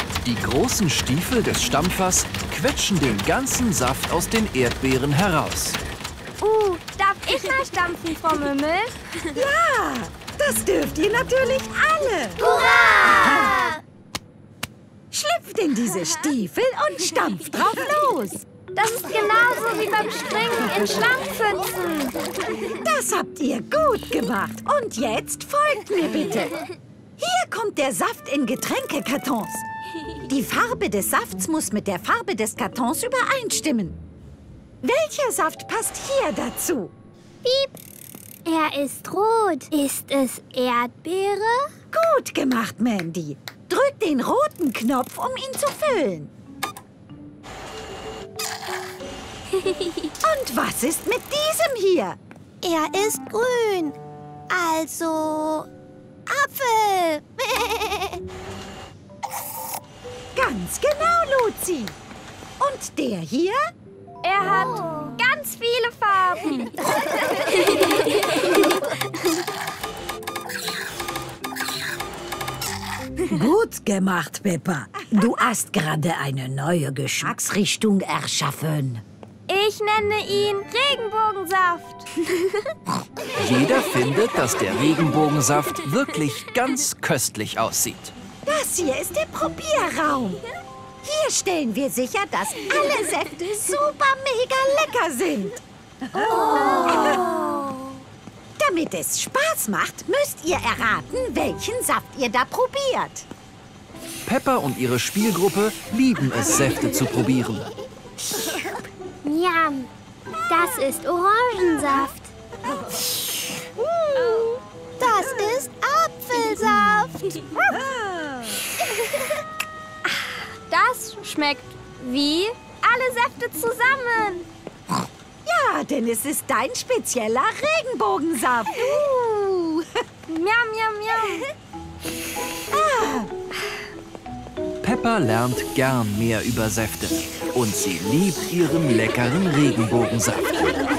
Die großen Stiefel des Stampfers quetschen den ganzen Saft aus den Erdbeeren heraus. Uh, darf ich mal stampfen, Frau Mümmel? Ja, das dürft ihr natürlich alle. Hurra! Schlüpft in diese Stiefel und stampft drauf los. Das ist genauso wie beim Springen in Schlangenpfützen. Das habt ihr gut gemacht. Und jetzt folgt mir bitte. Hier kommt der Saft in Getränkekartons. Die Farbe des Safts muss mit der Farbe des Kartons übereinstimmen. Welcher Saft passt hier dazu? Er ist rot. Ist es Erdbeere? Gut gemacht, Mandy. Drück den roten Knopf, um ihn zu füllen. Und was ist mit diesem hier? Er ist grün. Also Apfel. Ganz genau, Luzi. Und der hier? Er hat ganz viele Farben. Gut gemacht, Peppa. Du hast gerade eine neue Geschmacksrichtung erschaffen. Ich nenne ihn Regenbogensaft. Jeder findet, dass der Regenbogensaft wirklich ganz köstlich aussieht. Das hier ist der Probierraum. Hier stellen wir sicher, dass alle Säfte super mega lecker sind. Damit es Spaß macht, müsst ihr erraten, welchen Saft ihr da probiert. Peppa und ihre Spielgruppe lieben es, Säfte zu probieren. Njam, das ist Orangensaft. Das ist Apfelsaft. Das schmeckt wie alle Säfte zusammen. Ja, denn es ist dein spezieller Regenbogensaft. Uh. Miam, miam, miam. Peppa lernt gern mehr über Säfte und sie liebt ihren leckeren Regenbogensaft.